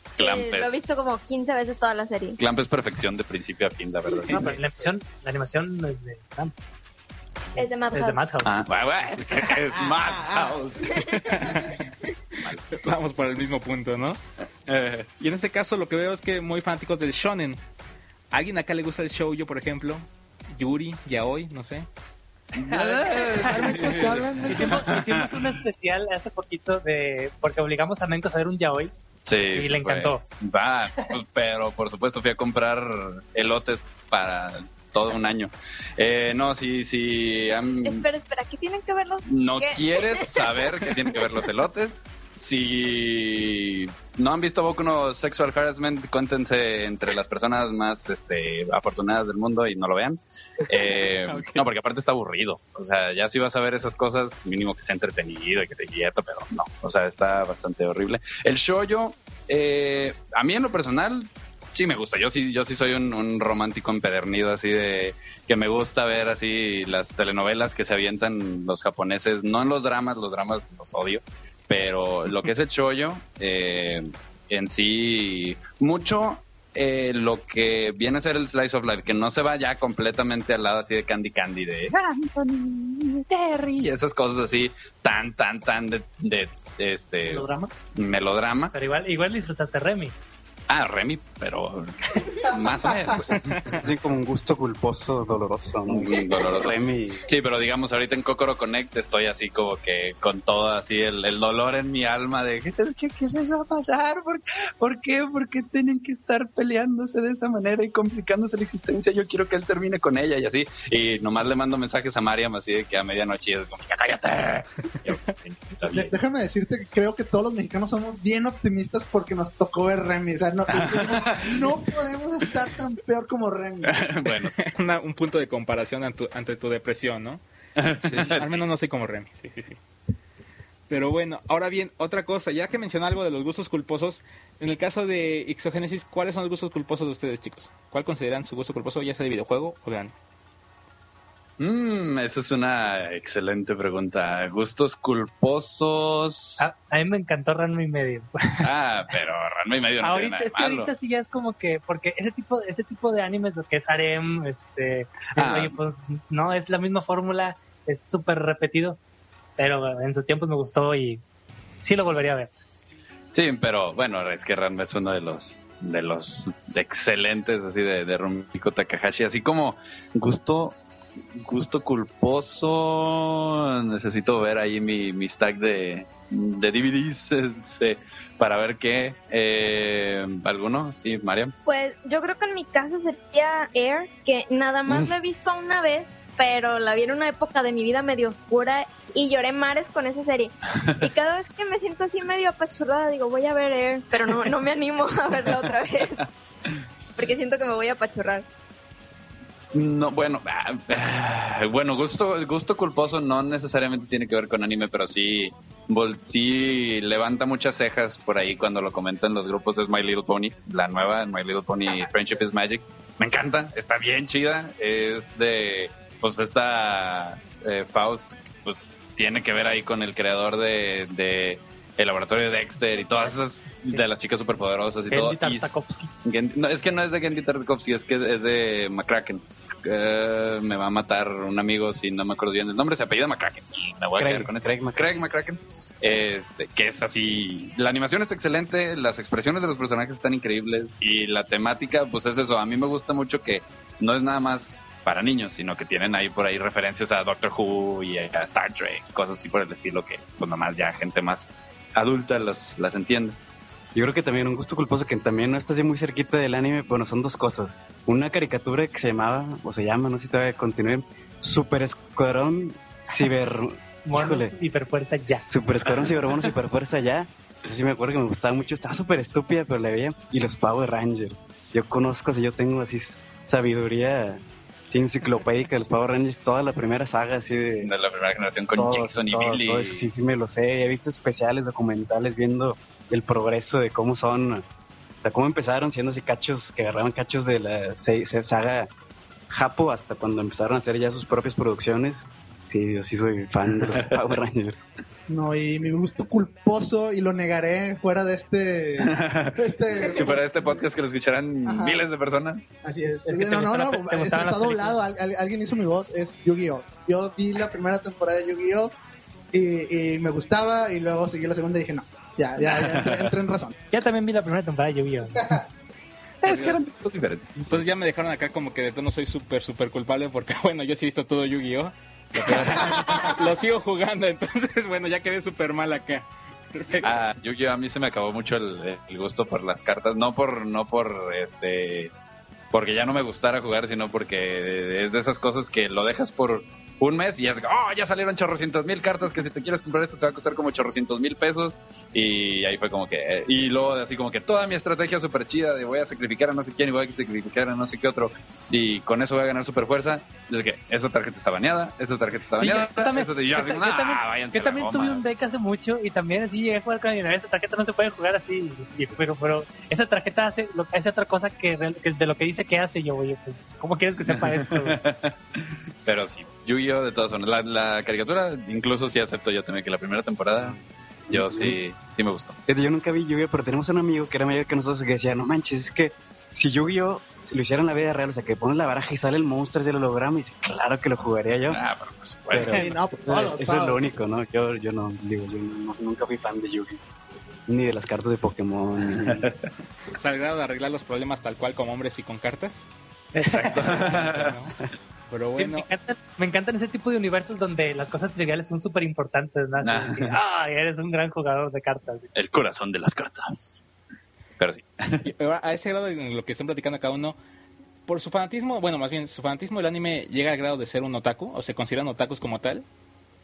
Sí, Clamp, lo he visto como 15 veces toda la serie. Clamp es perfección de principio a fin, la verdad. No, pero la animación, la animación es de Es de Madhouse. Es de Madhouse. Ah, bueno, bueno, es es Madhouse. Vamos por el mismo punto, ¿no? Eh, Y en este caso lo que veo es que muy fanáticos del shonen. ¿A alguien acá le gusta el shoujo, por ejemplo? Yuri, Yaoi, no sé. ¿Qué hablan de- Hicimos, hicimos un especial hace poquito de porque obligamos a Mencos a ver un yaoi Sí, Y le encantó. Va, pues, pero por supuesto fui a comprar elotes para todo un año. Eh, no, si, si han- Espera, espera, ¿qué tienen que ver los...? no ¿Qué? quieres saber que tienen que ver los elotes, si no han visto Boku no Sexual Harassment, cuéntense entre las personas más este, afortunadas del mundo y no lo vean. Eh, No, porque aparte está aburrido. O sea, ya si vas a ver esas cosas, mínimo que sea entretenido y que te quieto, pero no. O sea, está bastante horrible. El shoyo, eh, a mí en lo personal, sí me gusta. Yo sí, yo sí soy un, un, romántico empedernido, así de que me gusta ver así las telenovelas que se avientan los japoneses, no en los dramas, los dramas los odio, pero lo que es el shoyo, eh, en sí, mucho eh, lo que viene a ser el slice of life, que no se va ya completamente al lado así de Candy Candy, de Anthony, Terry, y esas cosas así tan, tan, tan de, de, de este ¿Melodrama? melodrama. Pero igual, igual disfrutaste Remy. Ah, Remy, pero más o menos. Sí, como un gusto culposo, doloroso. ¿no? Doloroso. Remy. Sí, pero digamos, ahorita en Kokoro Connect estoy así como que con todo así el, el dolor en mi alma de ¿qué, qué, qué les va a pasar? ¿Por, ¿Por qué? ¿Por qué tienen que estar peleándose de esa manera y complicándose la existencia? Yo quiero que él termine con ella y así. Y nomás le mando mensajes a Mariam así de que a medianoche es como, "Ya cállate. Déjame decirte que creo que todos los mexicanos somos bien optimistas porque nos tocó ver Remy. O sea, no, no podemos estar tan peor como Remy. bueno, Una- un punto de comparación ante tu, ante tu depresión, ¿no? Al menos no soy como Remy, sí, sí, sí. Pero bueno, ahora bien, otra cosa, ya que mencionó algo de los gustos culposos, en el caso de Ixogénesis, ¿cuáles son los gustos culposos de ustedes, chicos? ¿Cuál consideran su gusto culposo, ya sea de videojuego o de anime? Mm, esa es una excelente pregunta. Gustos culposos. A, a mí me encantó Ranma y medio. Ah, pero Ranma y medio no ahorita, tiene es nada que de malo. ahorita sí ya es como que, porque ese tipo, ese tipo de animes, lo que es harem, este, Ah. pues no, es la misma fórmula, es súper repetido, pero en sus tiempos me gustó y sí lo volvería a ver. Sí, pero bueno, es que Ranma es uno de los de los excelentes así de, de Rumiko Takahashi, así como gusto gusto culposo, necesito ver ahí mi, mi stack de, de DVDs este, para ver qué eh, alguno, sí, Mariam. Pues yo creo que en mi caso sería Air, que nada más Mm. la he visto una vez, pero la vi en una época de mi vida medio oscura y lloré mares con esa serie. Y cada vez que me siento así medio apachurrada, digo, voy a ver Air, pero no, no me animo a verla otra vez. Porque siento que me voy a apachurrar. No, bueno, ah, ah, bueno, gusto, gusto culposo no necesariamente tiene que ver con anime, pero sí, sí levanta muchas cejas por ahí cuando lo comentan los grupos de My Little Pony, la nueva My Little Pony Friendship is Magic. Me encanta, está bien chida, es de, pues esta eh, Faust, pues tiene que ver ahí con el creador de, de el laboratorio de Dexter y todas esas de las chicas superpoderosas y todo. Gendy Y- Tartakovsky. No, es que no es de Gendy Tartakovsky, es que es de McCracken. Eh, me va a matar un amigo si no me acuerdo bien el nombre, se apellida McCracken. Me voy a Craig, quedar con eso. Craig McCracken. Craig McCracken. Este, que es así. La animación está excelente, las expresiones de los personajes están increíbles y la temática, pues es eso. A mí me gusta mucho que no es nada más para niños, sino que tienen ahí por ahí referencias a Doctor Who y a Star Trek, cosas así por el estilo que, pues nomás ya gente más adulta los, las entiende. Yo creo que también un gusto culposo que también no está así muy cerquita del anime, bueno, son dos cosas. Una caricatura que se llamaba, o se llama, no sé si todavía continúe, Super Escuadrón Ciber... Monos, hiperfuerza ya. Super Escuadrón Cibermono Superfuerza ya. Esa sí me acuerdo que me gustaba mucho, estaba súper estúpida, pero la veía. Y los Power Rangers. Yo conozco, si yo tengo así sabiduría sí, enciclopédica de los Power Rangers, toda la primera saga así de... De la primera generación con todo, Jason y todo, Billy. todo eso, sí, sí me lo sé. He visto especiales, documentales, viendo el progreso de cómo son, o sea, cómo empezaron siendo así cachos, que agarraban cachos de la se- se- saga Japo hasta cuando empezaron a hacer ya sus propias producciones. Sí, yo sí soy fan de los Power Rangers. No, y mi gusto culposo, y lo negaré fuera de este. de este- Si fuera este podcast que lo escucharán Ajá. miles de personas. Así es. Es que te no, no, no, está doblado. Al- al- alguien hizo mi voz, es Yu-Gi-Oh! Yo vi la primera temporada de Yu-Gi-Oh! Y, y me gustaba, y luego seguí la segunda y dije, no, ya, ya, ya entré, entré en razón. Ya también vi la primera temporada de Yu-Gi-Oh! Es que eran tipos diferentes. Entonces ya me dejaron acá como que de tono soy súper, súper culpable porque, bueno, yo sí he visto todo Yu-Gi-Oh! Lo sigo jugando, entonces, bueno, ya quedé súper mal acá. Ah, Yu-Gi-Oh! a mí se me acabó mucho el, el gusto por las cartas, no por, no por este, porque ya no me gustara jugar, sino porque es de esas cosas que lo dejas por, un mes y es, oh, ya salieron chorrocientos mil cartas que si te quieres comprar esto te va a costar como chorrocientos mil pesos. Y ahí fue como que, y luego así como que toda mi estrategia súper chida de voy a sacrificar a no sé quién y voy a sacrificar a no sé qué otro y con eso voy a ganar super fuerza. Es que esa tarjeta está baneada, esa tarjeta está Sí, yo- baneada. también, esa- yo yo así, ta- yo "Ah, también- yo tuve goma". un deck hace mucho y también así llegué a jugar con. Esa tarjeta no se puede jugar así. Y, pero, pero esa tarjeta hace, lo, hace otra cosa que, que de lo que dice que hace. Yo, oye, pues, ¿cómo quieres que sepa esto? Pero sí, Yu-Gi-Oh! de todas formas. La, la caricatura, incluso sí acepto yo también que la primera temporada, yo sí, sí me gustó. Yo nunca vi Yu-Gi-Oh, pero tenemos un amigo que era mayor que nosotros que decía, no manches, es que si Yu-Gi-Oh si lo hiciera en la vida real, o sea, que pones la baraja y sale el monstruo del holograma y dice, claro que lo jugaría yo. Ah, pero por supuesto. Pero- Sí, no, pues, Eso es- lo único, ¿no? Yo, yo no, digo, yo no- nunca fui fan de Yu-Gi. Ni de las cartas de Pokémon. ni- ¿Es al grado de arreglar los problemas tal cual como hombres y con cartas? Exacto. ¿no? Pero Me, bueno, encantan, me encantan ese tipo de universos donde las cosas triviales son súper importantes. ¿no? Así que, "Ay, eres un gran jugador de cartas. El corazón de las cartas. Pero sí. a ese grado en lo que están platicando cada uno, por su fanatismo, bueno, más bien, su fanatismo del anime llega al grado de ser un otaku, o se consideran otakus como tal.